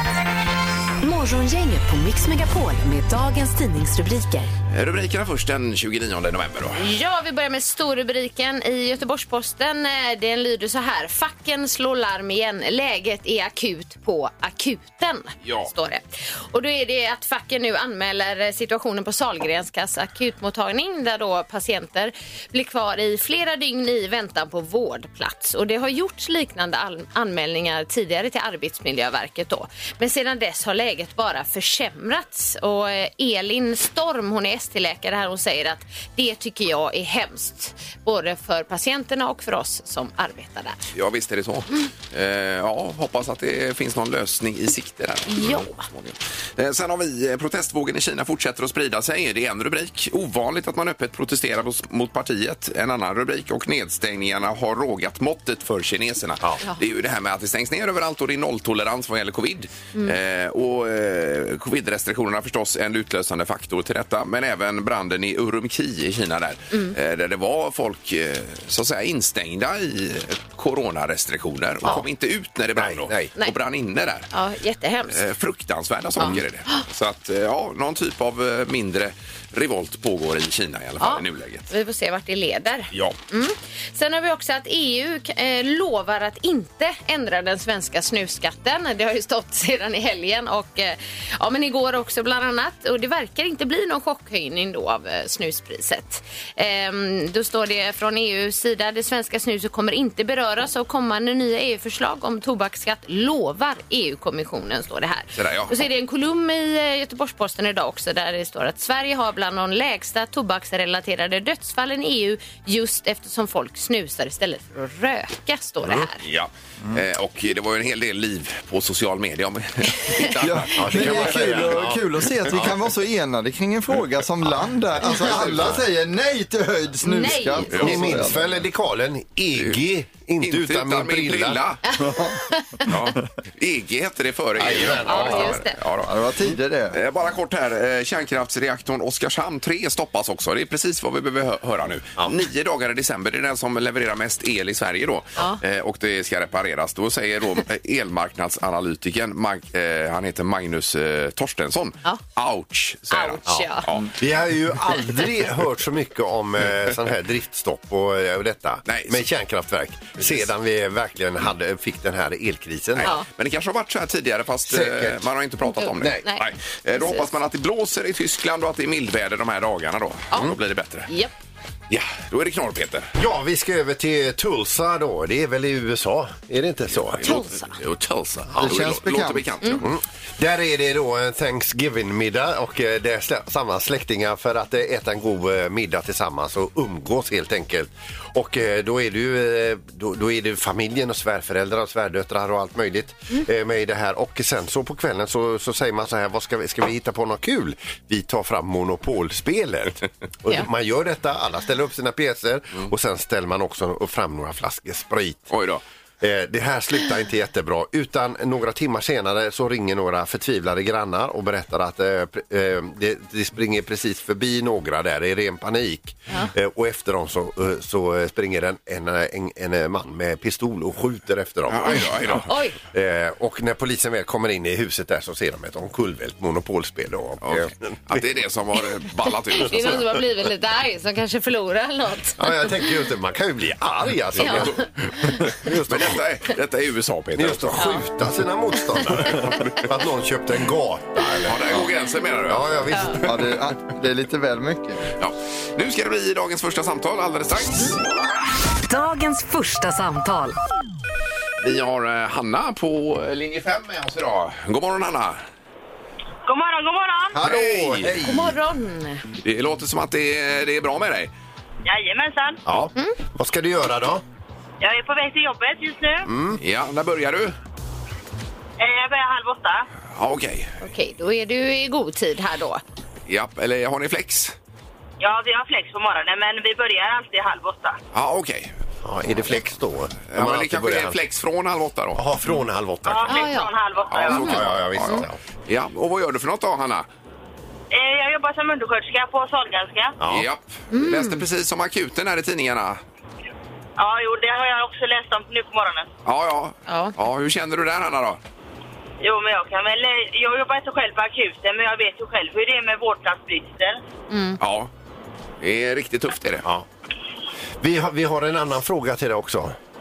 Morgongänget på Mix Megapol med dagens tidningsrubriker. Rubrikerna först den 29 november då. Eh, Ja, vi börjar med storrubriken i Göteborgs-Posten. Eh, Den lyder så här. Facken slår larm igen. Läget är akut på akuten. Ja. Står det. Och då är det att facken nu anmäler eh, situationen på Sahlgrenskas akutmottagning där då patienter blir kvar i flera dygn i väntan på vårdplats. Och det har gjorts liknande an- anmälningar tidigare till Arbetsmiljöverket då. Men sedan dess har läget bara försämrats och eh, Elin Storm, hon är ST-läkare här, hon säger att det tycker jag är hemskt. Både för patienterna och för oss som arbetar där. Ja, visst är det så. Eh, ja, hoppas att det finns någon lösning i sikte där. Ja. Eh, sen har vi eh, protestvågen i Kina fortsätter att sprida sig. Det är en rubrik. Ovanligt att man öppet protesterar mot- mot partiet. En annan rubrik. Och nedstängningarna har rågat måttet för kineserna. Det är ju det här med att det stängs ner överallt och det är nolltolerans vad gäller covid. Eh, och eh, covid-restriktionerna förstås en utlösande faktor till detta. Men även branden i Urumqi i Kina där. Eh, där det var folk eh, så att säga instängda i coronarestriktioner och kom inte ut när det brann då. nej. Nej. Och brann inne där. Ja, jättehemskt. Eh, fruktansvärda saker är det. Så att, eh, ja, någon typ av eh, mindre revolt pågår i Kina i alla fall i nuläget. Vi får se vart det leder. Ja. Mm. Sen har vi också att EU eh, lovar att inte ändra den svenska snusskatten. Det har ju stått sedan i helgen och eh, ja, men igår också bland annat. Och det verkar inte bli någon chockhöjning då av eh, snuspriset. Ehm, då står det från EUs sida, det svenska snuset kommer inte beröras av kommande nya EU-förslag om tobaksskatt lovar EU-kommissionen, står det här. Så där, ja. Och så är det en kolumn i eh, Göteborgs-Posten idag också där det står att Sverige har bland de lägsta tobaksrelaterade dödsfallen i EU just eftersom folk snusar istället för att röka, står det här. Ja, eh, och det var ju en hel del liv på social media. om- Inte Ja, annat. men kan det man är säga. kul, och, kul att se att vi kan vara så enade kring en fråga som land där. Alltså alla säger nej till höjd snusskatt. Nej. Och Ni så minns är det. väl dekalen EG, inte, utan, min brilla. ja. EG hette det före EU. Ja, just det. Ja, då. Ja, det var tider det. Eh, Bara kort här. eh, Kärnkraftsreaktorn Oskarshamn 3 stoppas också. Det är precis vad vi behöver hö- höra nu. Nio dagar i december. Det är den som levererar mest el i Sverige då. Eh, Och det ska repareras. Då säger då eh, elmarknadsanalytikern, Mag- eh, han heter Magnus eh, Torstensson. Ouch, säger Ouch, han. ja. Mm. Vi har ju aldrig hört så mycket om eh, sån här driftstopp och eh, detta Nej, så- med kärnkraftverk sedan vi verkligen hade, fick den här elkrisen. Nej. Ja. Men det kanske har varit så här tidigare fast eh, Säkert. man har inte pratat om det. Nej. Nej. Eh, Då Precis. hoppas man att det blåser i Tyskland och att det är mildväder de här dagarna då. Då blir det bättre. Japp. Ja, då är det knorr Peter. Ja, vi ska över till Tulsa då. Det är väl i USA? Är det inte så? Tulsa. Jo, Tulsa. Det Lå- känns Låter bekant. bekant. ja. Mm. Där är det då en Thanksgiving-middag och eh, det är slä- samma släktingar för att eh, äta en god eh, middag tillsammans och umgås helt enkelt. Och eh, då är det ju eh, då, då är det familjen och svärföräldrar och svärdöttrar och allt möjligt Mm. eh, med i det här. Och sen så på kvällen så, så säger man så här, vad ska vi, ska vi hitta på något kul? Vi tar fram Monopolspelet. och Ja. Man gör detta, alla ställer upp sina pjäser och sen ställer man också fram några flaskor sprit. Mm. Oj då. Eh, Det här slutar inte jättebra utan några timmar senare så ringer några förtvivlade grannar och berättar att eh, pr- eh, det, det springer precis förbi några där i ren panik. Eh, och efter dem så, eh, så springer en, en, en, en man med pistol och skjuter efter dem. Aj då, aj då. Oj! Eh, och när polisen väl kommer in i huset där så ser de ett omkullvält monopolspel. Och, Okej. eh, Att det är det som har eh, ballat ut. så Det att är någon som säga. har blivit lite arg som kanske förlorar något. Ja, jag tänker ju inte, man kan ju bli arg alltså. Ja. Just Men att- detta är, detta är USA, Peter. Just att skjuta sina motståndare. att någon köpte en gata. Ja, där går gränsen menar du? Ja, ja visst. Ja, det, ja, det är lite väl mycket. Ja. Nu ska det bli dagens första samtal alldeles strax. Dagens första samtal. Vi har eh, Hanna på eh, linje 5 med oss idag. God morgon Hanna! God morgon, god morgon! Hallå! Hej! Hej! God morgon! Det låter som att det är, det är bra med dig. Jajamensan! Ja. Vad ska du göra då? Jag är på väg till jobbet just nu. Mm. Ja, när börjar du? Eh, Jag börjar halv åtta. Ja, okej. Okej, då är du i god tid här då. Ja, eller har ni flex? Ja, vi har flex på morgonen, men vi börjar alltid halv åtta. Ja, okej. Ja, är det flex då? Ja, men det kanske är flex från halv åtta då? Jaha, från halv åtta. Ja, kanske. flex Ah, ja. från halv Ja, åtta, ja. så kan- Ja, ja, visst. Ja, ja. Ja, och vad gör du för något då Hanna? Eh, Jag jobbar som undersköterska på Sahlgrenska. Ja. Ja. Läste precis om akuten här i tidningarna. Ja, jo, det har jag också läst om nu på morgonen. Ja, ja. Ja. ja hur känner du där Hanna då? Jo, men jag kan väl... eh, Jag jobbar inte själv på akuten, men jag vet ju själv hur det är med vårdplatsbristen. Mm. Ja. Det är riktigt tufft är det. Ja. Vi, har, vi har en annan fråga till dig också.